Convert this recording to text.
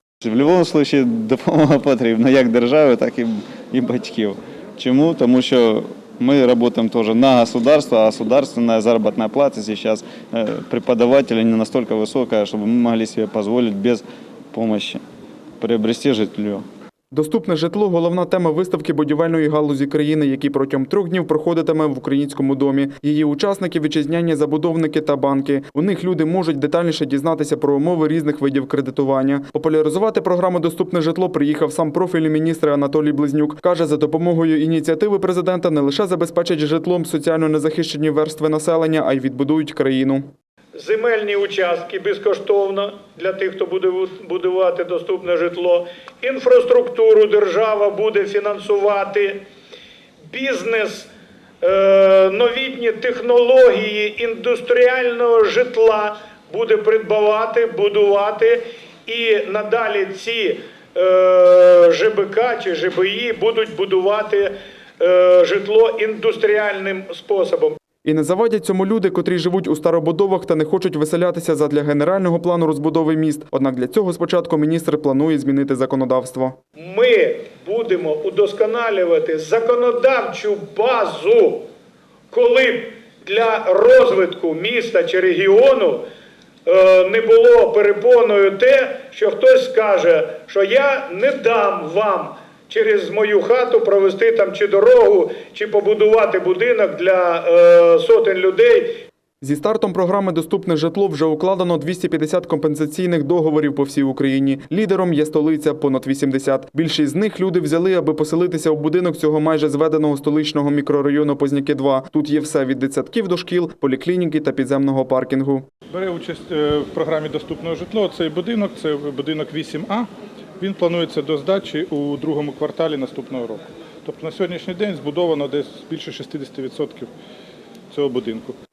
В будь-якому випадку допомога потрібна як держави, так і батьків. Чому? Тому що Мы работаем тоже на государство, а государственная заработная плата сейчас э, преподавателя не настолько высокая, чтобы мы могли себе позволить без помощи приобрести жилье. Доступне житло головна тема виставки будівельної галузі країни, які протягом трьох днів проходитиме в українському домі. Її учасники вітчизняні забудовники та банки. У них люди можуть детальніше дізнатися про умови різних видів кредитування. Популяризувати програму Доступне житло приїхав сам профільний міністр Анатолій Близнюк. каже, за допомогою ініціативи президента не лише забезпечать житлом соціально незахищені верстви населення, а й відбудують країну. Земельні участки безкоштовно для тих, хто буде будувати доступне житло. Інфраструктуру держава буде фінансувати, бізнес, е, новітні технології індустріального житла буде придбавати, будувати. І надалі ці е, ЖБК чи ЖБІ будуть будувати е, житло індустріальним способом. І не завадять цьому люди, котрі живуть у старобудовах та не хочуть виселятися задля генерального плану розбудови міст. Однак для цього спочатку міністр планує змінити законодавство. ми будемо удосконалювати законодавчу базу, коли для розвитку міста чи регіону е, не було перепоною те, що хтось скаже, що я не дам вам через мою хату провести там чи дорогу, чи побудувати будинок для е, сотень людей, Зі стартом програми Доступне житло вже укладено 250 компенсаційних договорів по всій Україні. Лідером є столиця понад 80. Більшість з них люди взяли, аби поселитися у будинок цього майже зведеного столичного мікрорайону Позняки 2 Тут є все від дитсадків до шкіл, поліклініки та підземного паркінгу. Бере участь е, в програмі доступного житло. Цей будинок це будинок 8А. Він планується до здачі у другому кварталі наступного року. Тобто на сьогоднішній день збудовано десь більше 60% цього будинку.